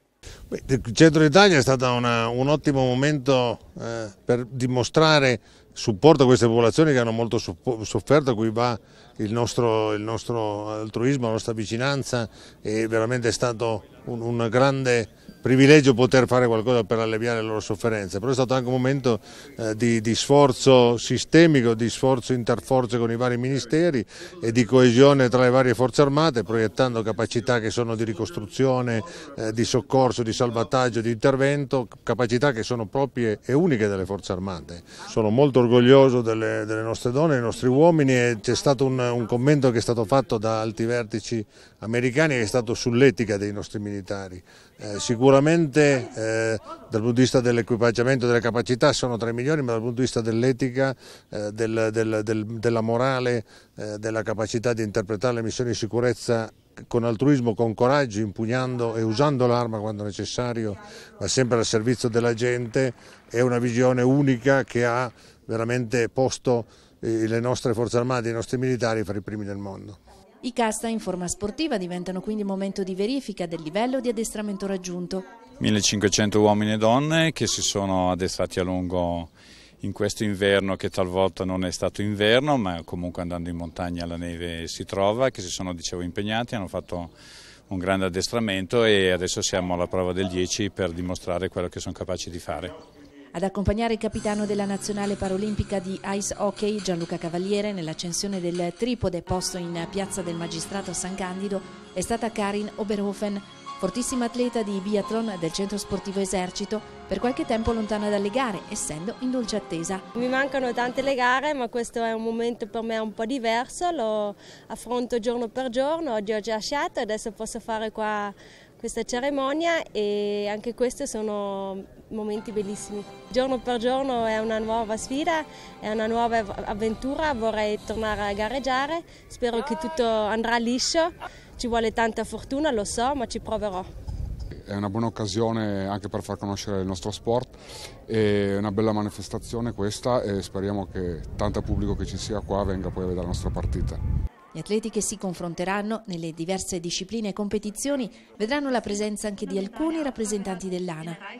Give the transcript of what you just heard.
Il centro Italia è stato una, un ottimo momento eh, per dimostrare supporto a queste popolazioni che hanno molto sofferto, a cui va il nostro, il nostro altruismo, la nostra vicinanza, è veramente stato un, un grande privilegio poter fare qualcosa per alleviare le loro sofferenze, però è stato anche un momento eh, di, di, sforzo sistemico, di sforzo interforze con i vari ministeri e di coesione tra le varie forze armate, proiettando capacità che sono di ricostruzione, eh, di soccorso, di salvataggio, di intervento, capacità che sono proprie e uniche delle forze armate. Sono molto orgoglioso delle, delle nostre donne, dei nostri uomini e c'è stato un, un commento che è stato fatto da alti vertici americani che è stato sull'etica dei nostri militari. Eh, sicuramente eh, dal punto di vista dell'equipaggiamento e delle capacità sono tra i migliori, ma dal punto di vista dell'etica, eh, del, del, del, della morale, eh, della capacità di interpretare le missioni di sicurezza con altruismo, con coraggio, impugnando e usando l'arma quando necessario, ma sempre al servizio della gente, è una visione unica che ha veramente posto eh, le nostre forze armate i nostri militari fra i primi del mondo. I casta in forma sportiva diventano quindi momento di verifica del livello di addestramento raggiunto. 1500 uomini e donne che si sono addestrati a lungo in questo inverno che talvolta non è stato inverno ma comunque andando in montagna la neve si trova, che si sono dicevo impegnati, hanno fatto un grande addestramento e adesso siamo alla prova del 10 per dimostrare quello che sono capaci di fare. Ad accompagnare il capitano della nazionale paralimpica di ice hockey Gianluca Cavaliere nell'accensione del tripode posto in piazza del magistrato San Candido è stata Karin Oberhofen, fortissima atleta di biathlon del centro sportivo Esercito, per qualche tempo lontana dalle gare, essendo in dolce attesa. Mi mancano tante le gare, ma questo è un momento per me un po' diverso, lo affronto giorno per giorno, oggi ho già sciato, adesso posso fare qua questa cerimonia e anche questi sono momenti bellissimi. Giorno per giorno è una nuova sfida, è una nuova avventura, vorrei tornare a gareggiare, spero che tutto andrà liscio, ci vuole tanta fortuna, lo so, ma ci proverò. È una buona occasione anche per far conoscere il nostro sport, è una bella manifestazione questa e speriamo che tanto pubblico che ci sia qua venga poi a vedere la nostra partita. Gli atleti che si confronteranno nelle diverse discipline e competizioni vedranno la presenza anche di alcuni rappresentanti dell'ANA.